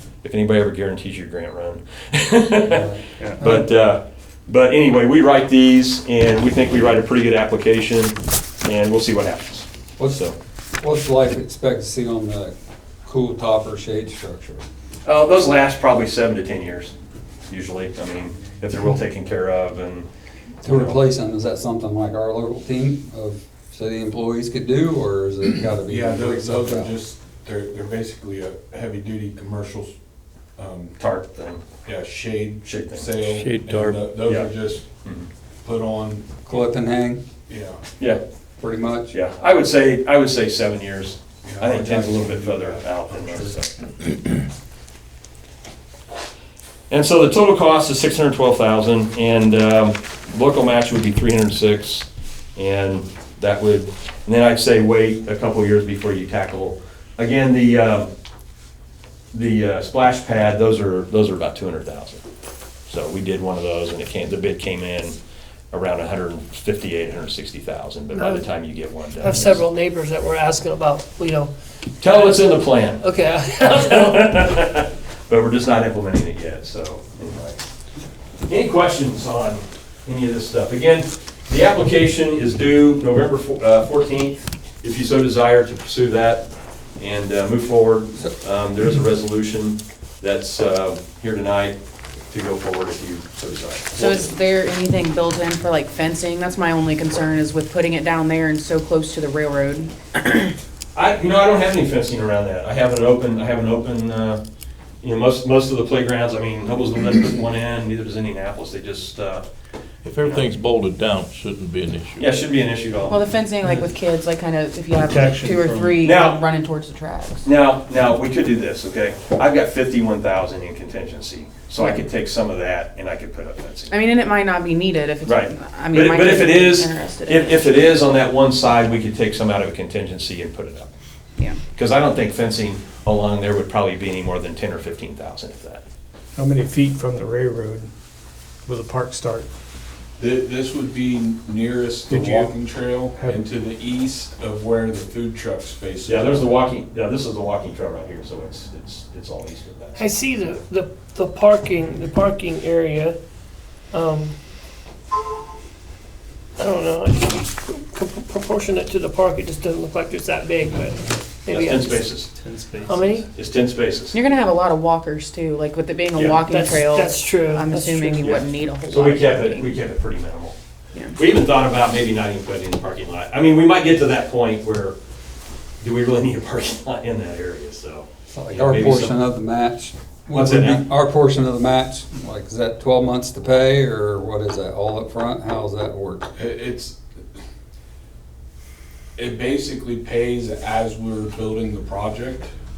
If anybody ever guarantees you a grant run. But, uh, but anyway, we write these, and we think we write a pretty good application, and we'll see what happens. What's, So. what's life expectancy on the cool topper shade structure? Uh, those last probably seven to ten years, usually. I mean, if they're well taken care of and. To replace them, is that something like our local team of city employees could do, or is it gotta be? Yeah, those, those are Yeah. just, they're, they're basically a heavy-duty commercial, um, Tarp thing. yeah, shade Shade thing. sale. Shade tarp. Those Yeah. are just Mhm. put on, Clip and hang, yeah. Yeah. pretty much? Yeah, I would say, I would say seven years. you know, I think ten's a little we're bit not gonna further do that. out than I'm sure. those. so. And so the total cost is six hundred twelve thousand, and um, local match would be three hundred six, and that would, and then I'd say wait a couple years before you tackle. Again, the, uh, the uh, splash pad, those are, those are about two hundred thousand. So we did one of those, and it came, the bid came in around a hundred and fifty-eight, hundred and sixty thousand, but by the time you get one done. I have it's- several neighbors that were asking about, you know, Tell them it's in the plan, okay, but we're just not implementing it yet, so anyway. Any questions on any of this stuff? Again, the application is due November four- uh, 14th, if you so desire to pursue that and uh, move forward. Um, There is a resolution that's uh, here tonight to go forward if you so So desire. is there anything built in for like fencing? That's my only concern is with putting it down there and so close to the railroad. I, you know, I don't have any fencing around that. I have an open, I have an open, uh, you know, most, most of the playgrounds, I mean, Hubble's the limit at one end, neither does Indianapolis, they just, uh, If everything's bolted down, it shouldn't be an issue. yeah, it shouldn't be an issue at all. Well, the fencing, like with kids, like kind of if you have Protection two or from- three Now- running towards the tracks. Now, now, we could do this, okay? I've got fifty-one thousand in contingency, so I could take some of that and I could put up fencing. I mean, and it might not be needed if it's, Right. I mean, But, my but kids if it would be is, interested if, in it. if it is on that one side, we could take some out of a contingency and put it up. Yeah. Because I don't think fencing along there would probably be any more than ten or fifteen thousand if that. How many feet from the railroad will the park start? Thi- This would be nearest the Did you walking trail have- and to the east of where the food trucks space. Yeah, there's the walking, yeah, this is the walking trail right here, so it's, it's, it's all east of that. I see the, the, the parking, the parking area, um, I don't know, I- com- proportionate to the park, it just doesn't look like it's that big, but That's maybe. ten I'm just- spaces. How many? It's ten spaces. You're gonna have a lot of walkers too, like with it being Yeah. a walking That's, trail. that's true. I'm that's assuming true. you wouldn't need a whole lot. So we of kept it, parking. we kept it pretty minimal. Yeah. We even thought about maybe not even putting it in the parking lot. I mean, we might get to that point where, do we really need a parking lot in that area, so. So like Yeah, our maybe portion some- of the match? would What's that be- now? Our portion of the match, like, is that twelve months to pay, or what is that, all up front? How's that work? It- It's, it basically pays as we're building the project.